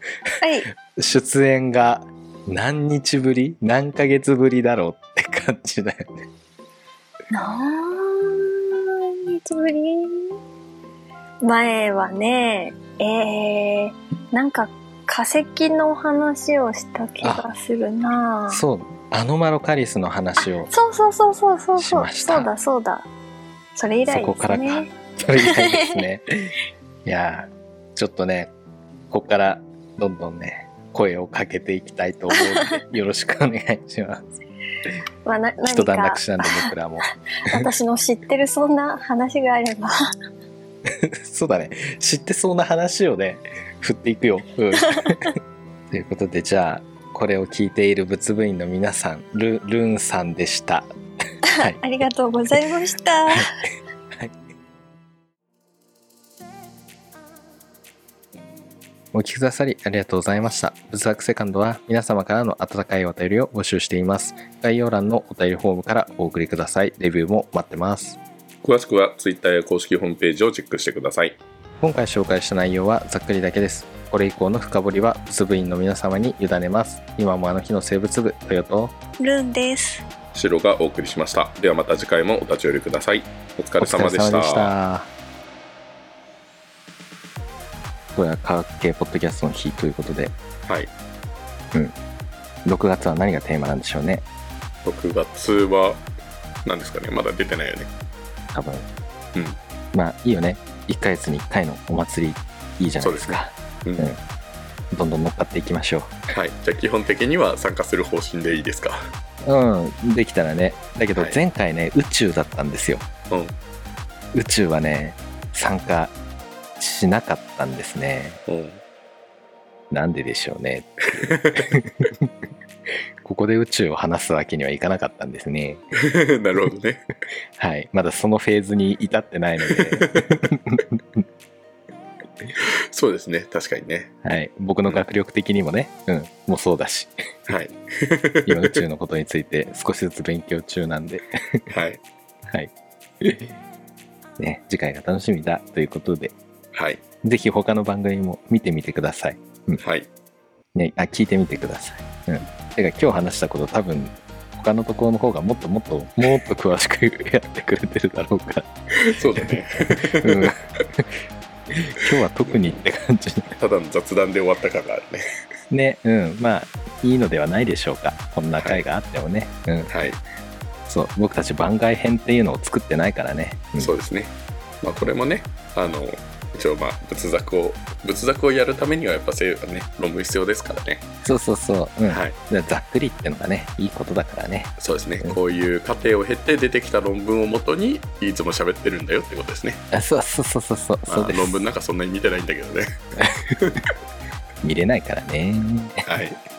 はい出演が何日ぶり何ヶ月ぶりだろうって感じだよね。何日ぶり前はねえー、なんか化石の話をした気がするなぁそうアノマロカリスの話 をそうそうそうそうそうしそうましたそうだそうだそれ以来ですねそこからかそれ以外ですねいやーちょっとねここからどんどんね声をかけていきたいと思うのでよろしくお願いしますまあ、な何一段か落したんで僕らも私の知ってるそんな話があればそうだね知ってそうな話をね振っていくよ、うんということでじゃあこれを聞いている仏部員の皆さんルルンさんでしたはいありがとうございましたお聞きくださりありがとうございました。仏学セカンドは皆様からの温かいお便りを募集しています。概要欄のお便りフォームからお送りください。レビューも待ってます。詳しくは Twitter や公式ホームページをチェックしてください。今回紹介した内容はざっくりだけです。これ以降の深掘りは仏部員の皆様に委ねます。今もあの日の生物部、トヨとルンです白がお送りしました。ではまた次回もお立ち寄りください。お疲おれ様でした。た。これは科学系ポッドキャストの日ということで、はい。 6月は何がテーマなんでしょうね。 6月は、何ですかね。まだ出てないよね。多分、うんまあいいよね1ヶ月に1回のお祭りいいじゃないですかうん。うんどんどん乗っかっていきましょはい。じゃあ基本的には参加する方針でいいですか。ううんできたらねだけどはい前回ね、宇宙だったんですようん。宇宙はね参加しなかったんですねうん。なんででしょう ねっていうここで宇宙を話すわけにはいかなかったんですね なるほどね。はいまだそのフェーズに至ってないので、そうですね。確かにね。はい、僕の学力的にもね、うん、もうそうだしはい。今宇宙のことについて少しずつ勉強中なんで、はい。はい。ね、次回が楽しみだということで、 はい。ぜひ他の番組も見てみてください。はい。ね、あ、聞いてみてください。うん。てか今日話したこと多分、他のところの方がもっともっと、もっと詳しくやってくれてるだろうから。そうだね。うん。今日は特にって感じ。 ただの雑談で終わった感があるね。ね、うん。まあ、いいのではないでしょうか。こんな回があってもね。うん。はい。そう。僕たち番外編っていうのを作ってないからね。うんそうですね。まあこれもね、あの、一応まあ仏作を、仏作をやるためにはやっぱせね、論文必要ですからね。そうそうそう。うん。はい。だからざっくりってのがねいいことだからねそうですねうん。こういう過程を経て出てきた論文をもとに、いつも喋ってるんだよってことですね。あそうそうそうそうそうまあそうです論文なんかそんなに見てないんだけどね。見れないからね はい。